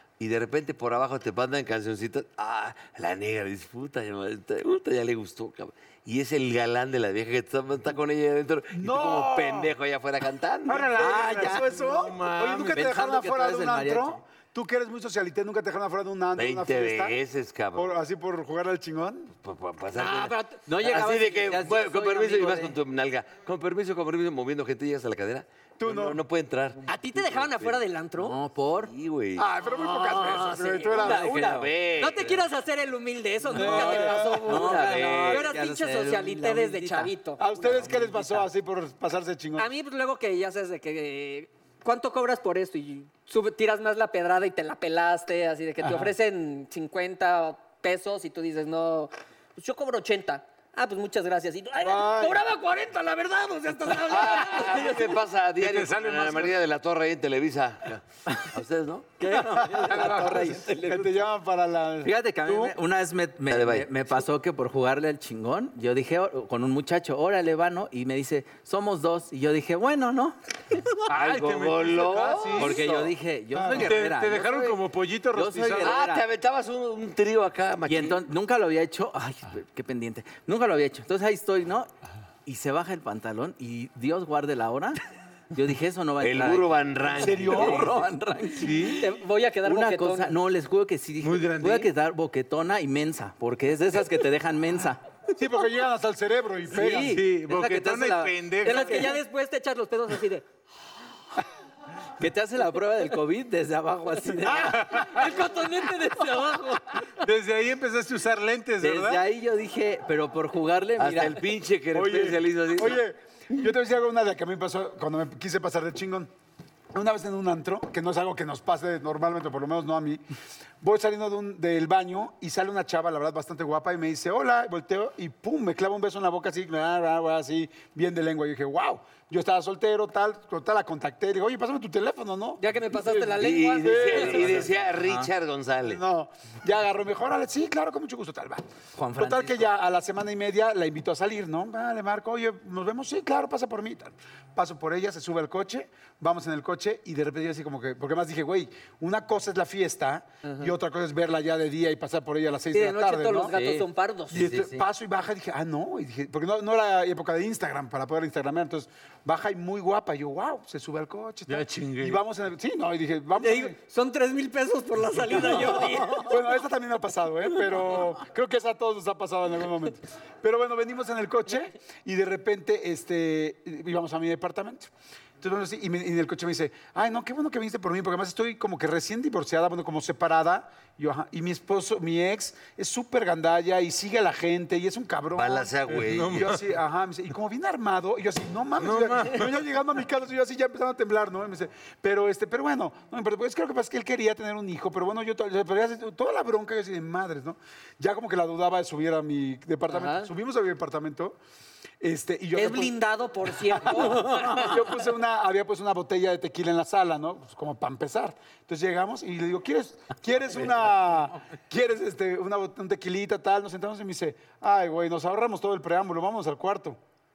y de repente por abajo te mandan cancioncitas, ah, la negra disputa, ya, me- te- puta, ya le gustó, cabrón. Y es el galán de la vieja que está, está con ella adentro y tú como pendejo allá afuera cantando. Ahora la- Ah, ya. No Oye, ¿nunca te dejaron mames. Pensando que afuera tú de eres un el mariachi. antro? Tú que eres muy socialité, nunca te dejaron afuera de un antro, de una 20 fiesta. veces, cabrón. Por- así por jugar al chingón. Pa- pa- pasar Ah, de- pero t- no llegabas Así de y que, decías, bueno, yo con soy permiso, y amigo vas de- con tu nalga. Con permiso, con permiso, moviendo gente, llegas a la cadera. Tú no. No, no puede entrar. ¿A ti te dejaban afuera del antro? No, por. Sí, güey. Ay, pero muy pocas Ah, veces. pero sí, tú eras- una, una. Una vez. Ah, No te quieras hacer el humilde, eso nunca te pasó. una burra. vez. Yo era Ya no pinche sé, Ah, el socialité humildita. desde chavito. ¿A ustedes qué les pasó así por pasarse chingón? A mí, pues, luego que ya sabes de que. eh, ¿Cuánto cobras por esto? Y sube- tiras más la pedrada y te la pelaste, así de que te ofrecen 50 pesos y tú dices, no, pues yo cobro 80. Ah, pues muchas gracias. Y tú, "Ay, Ay. cobraba 40, la verdad, o sea, estás hablando. ¿Qué te pasa a diario te sale con Ana más- María de la Torre ahí en Televisa? ¿A ustedes no? Que te llaman para la. Fíjate que a mí ¿Tú? me- una vez me, me- Dale, bye. me- me pasó que por jugarle al chingón, yo dije o- con un muchacho, órale, va, ¿no? Y me dice, somos dos. Y yo dije, bueno, ¿no? Ay, te metiste acá, sí. Porque yo dije, yo soy Te- Ah, guerrera. te yo dejaron soy- como pollito yo soy rostizado. guerrera. Ah, te aventabas un, un trío acá, Y machín. entonces nunca lo había hecho. Ay, qué pendiente. Nunca lo había hecho. Entonces ahí estoy, ¿no? Y se baja el pantalón y Dios guarde la hora. Yo dije, eso no va a El entrar. burro Van Rank. ¿En El burro Van Ranking. Te voy a quedar Una boquetón. cosa, no, les juro que sí dije, Muy grande. voy a quedar boquetona y mensa, porque es de esas que te dejan mensa. Sí, porque llegan hasta el cerebro y pegan. Sí, Sí, es la que te boquetona hace y la- De pendeja. las que ya después te echas los pedos así de. Que te hace la prueba del COVID desde abajo, así de... El cotonete desde abajo. Desde ahí empezaste a usar lentes, Desde ¿verdad? ahí yo dije, pero por jugarle, Hasta mira, el pinche que se le hizo así. Oye, yo te voy a decir algo, una de las que a mí me pasó cuando me quise pasar de chingón. Una vez en un antro, que no es algo que nos pase normalmente, por lo menos no a mí, voy saliendo de un- del baño y sale una chava, la verdad, bastante guapa, y me dice, hola, volteo, y pum, me clava un beso en la boca así, bla, bla, bla, así, bien de lengua. Y dije, wow, yo estaba soltero, tal, tal, la contacté, le digo, oye, pásame tu teléfono, ¿no? Ya que me pasaste la Y, lengua. y decía, y decía Richard González. No, ya agarró mejor. Órale, sí, claro, con mucho gusto, tal, va. Juan Total que Francisco. ya a la semana y media la invitó a salir, ¿no? Vale, Marco, oye, nos vemos, sí, claro, pasa por mí. tal. Paso por ella, se sube al coche, vamos en el coche y de repente yo así como que, porque más dije, güey, una cosa es la fiesta y otra cosa es verla ya de día y pasar por ella a las seis Y de, de la noche tarde, todos ¿no? los gatos Sí. son pardos. Y este, paso y baja y dije, ah, no, y dije, porque no, no era época de Instagram para poder Instagramear, entonces baja y muy guapa, y yo, wow, se sube al coche. Ya tal. chingué. Y vamos en el, sí, no, y dije, vamos. Te digo, son tres mil pesos por la salida, Jordi. Bueno, esta también me ha pasado, ¿eh? Pero creo que esa a todos nos ha pasado en algún momento. Pero bueno, venimos en el coche y de repente este, íbamos a mi departamento. Entonces, bueno, sí, y, me- y en el coche me dice, ay, no, qué bueno que viniste por mí, porque además estoy como que recién divorciada, bueno, como separada. Y, yo, ajá. y mi esposo, mi ex, es súper gandalla y sigue a la gente y es un cabrón. Balacea, güey. Y yo así, ajá, me dice, y como bien armado, y yo así, no mames, yo, yo ya llegando a mi casa, yo así ya empezando a temblar, ¿no? Y me dice, pero este, pero bueno, no me importa, pues creo que pasa es que él quería tener un hijo, pero bueno, yo to- pero ya se- toda la bronca, yo así de madres, ¿no? Ya como que la dudaba de subir a mi departamento. Ajá. Subimos a mi departamento, este, y yo. Ah, Es había pu- blindado, por cierto. yo puse una, había puesto una botella de tequila en la sala, ¿no? Pues como para empezar. Entonces llegamos y le digo, ¿quieres, quieres una, quieres este, una, bot- un tequilita, tal? Nos sentamos y me dice, ay, güey, nos ahorramos todo el preámbulo, vamos al cuarto.